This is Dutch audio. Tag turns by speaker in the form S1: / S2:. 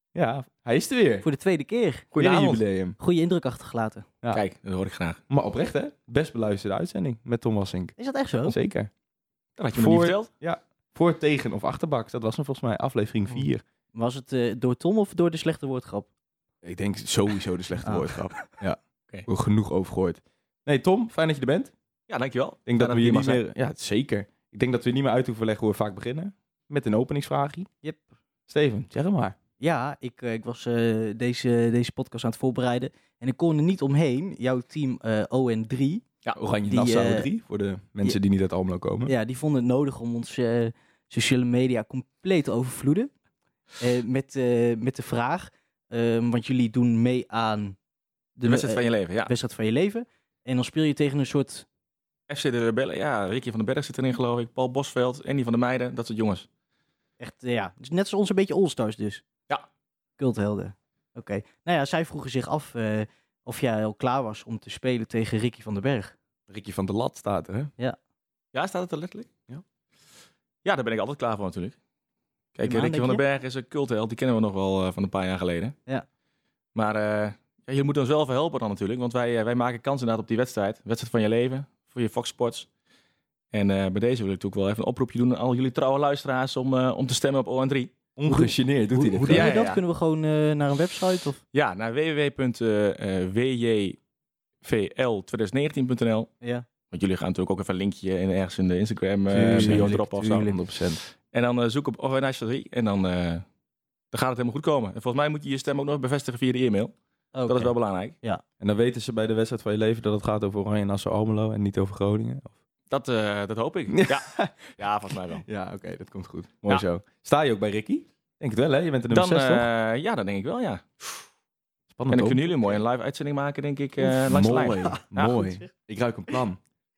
S1: Ja, hij is er weer.
S2: voor de tweede keer.
S1: Weer een
S2: Goedenavond.
S1: jubileum.
S2: Goede indruk achtergelaten.
S1: Ja.
S3: Kijk, dat hoor ik graag.
S1: Maar oprecht, hè? Best beluisterde uitzending met Tom Wassink.
S2: Is dat echt zo?
S1: Zeker.
S3: Dat had
S1: je me niet
S3: verteld.
S1: Voor, tegen of achterbak, dat was hem volgens mij
S2: Oh.
S1: aflevering 4.
S2: Was het eh, door Tom of door de slechte woordgrap?
S1: Ik denk sowieso de slechte
S2: Ah.
S1: woordgrap. Ja,
S3: Oké.
S1: Wel genoeg over gehoord. Nee, Tom, fijn dat je er bent. Ik
S3: Ja, dankjewel. Ik
S1: denk dat, we hier niet meer... Ja, zeker. Ik denk dat we niet meer uit hoeven leggen hoe we vaak beginnen. Met een openingsvraagje.
S2: Yep.
S1: Steven, zeg het maar.
S2: Ja, ik, eh, ik was eh, deze, deze podcast aan het voorbereiden. En ik kon er niet omheen. Jouw team eh, ON3,
S3: Ja,
S1: Oranje
S2: Die,
S1: Nassau
S2: eh,
S1: 3, voor de mensen die niet uit Almelo komen.
S2: ja, die vonden het nodig om ons eh, sociale media compleet te overvloeden. Eh, met, eh, met de vraag, eh, want jullie doen mee aan
S3: de wedstrijd
S2: eh,
S3: van je leven, ja.
S2: wedstrijd van je leven. En dan speel je tegen een soort
S1: eh,
S3: FC de Rebellen, ja. Ricky van den Berg zit erin, geloof ik. Paul Bosveld, Andy van der Meijden, dat soort jongens.
S2: Echt, eh, ja. Dus net zoals ons een beetje all-stars dus.
S3: Ja.
S2: Culthelden. Oké. Nou ja, zij vroegen zich af eh, of jij al klaar was om te spelen tegen Ricky van den Berg.
S1: Rikje van de Lat staat er, hè?
S3: Ja, staat het er letterlijk? Ja. ja, daar ben ik altijd klaar voor natuurlijk. Kijk,
S2: Neem aan
S3: Ricky
S2: dat
S3: van den Berg is een cultheld. Die kennen we nog wel eh, van een paar jaar geleden.
S2: Ja.
S3: Maar eh, ja, je moet ons wel helpen dan natuurlijk. Want wij, eh, wij maken kans inderdaad op die wedstrijd. Wedstrijd van je leven, voor je Fox Sports. En eh, bij deze wil ik natuurlijk wel even een oproepje doen aan al jullie trouwe luisteraars om, eh, om te stemmen op ON3.
S1: Ongegeneerd doet hij dit.
S2: hoe hoe
S3: doe
S2: doen
S1: gewoon.
S2: we
S3: Ja, ja,
S2: dat?
S3: ja.
S2: Kunnen we gewoon eh, naar een website? Of?
S3: Ja, naar eh, www.wjvl2019.nl.
S2: Ja.
S3: Want jullie gaan natuurlijk ook even een linkje in, ergens in de Instagram eh,
S1: Tuurlijk,
S3: bio droppen of zo.
S1: tuurlijk. 100%.
S3: En dan eh, zoek op Organizer 3 en dan, eh, dan gaat het helemaal goed komen. En volgens mij moet je je stem ook nog bevestigen via de e-mail.
S2: Oké.
S3: Dat is wel belangrijk.
S1: En dan weten ze bij de wedstrijd van je leven dat het gaat over Oranje Nassau Almelo en niet over Groningen.
S3: Dat, eh, dat hoop ik. Ja, ja volgens mij wel.
S1: Ja, oké, dat komt goed. Mooi
S3: Ja.
S1: zo. Sta je ook bij Ricky? Denk het wel, hè? Je bent de nummer
S3: Dan,
S1: 6, toch?
S3: eh, ja, dat denk ik wel, ja. En
S1: Spannend,
S3: dan
S1: hoor.
S3: kunnen jullie mooi een live uitzending maken, denk ik, eh, langs de lijn.
S1: Mooi,
S3: Ja,
S1: mooi.
S2: goed.
S1: Ik ruik een plan.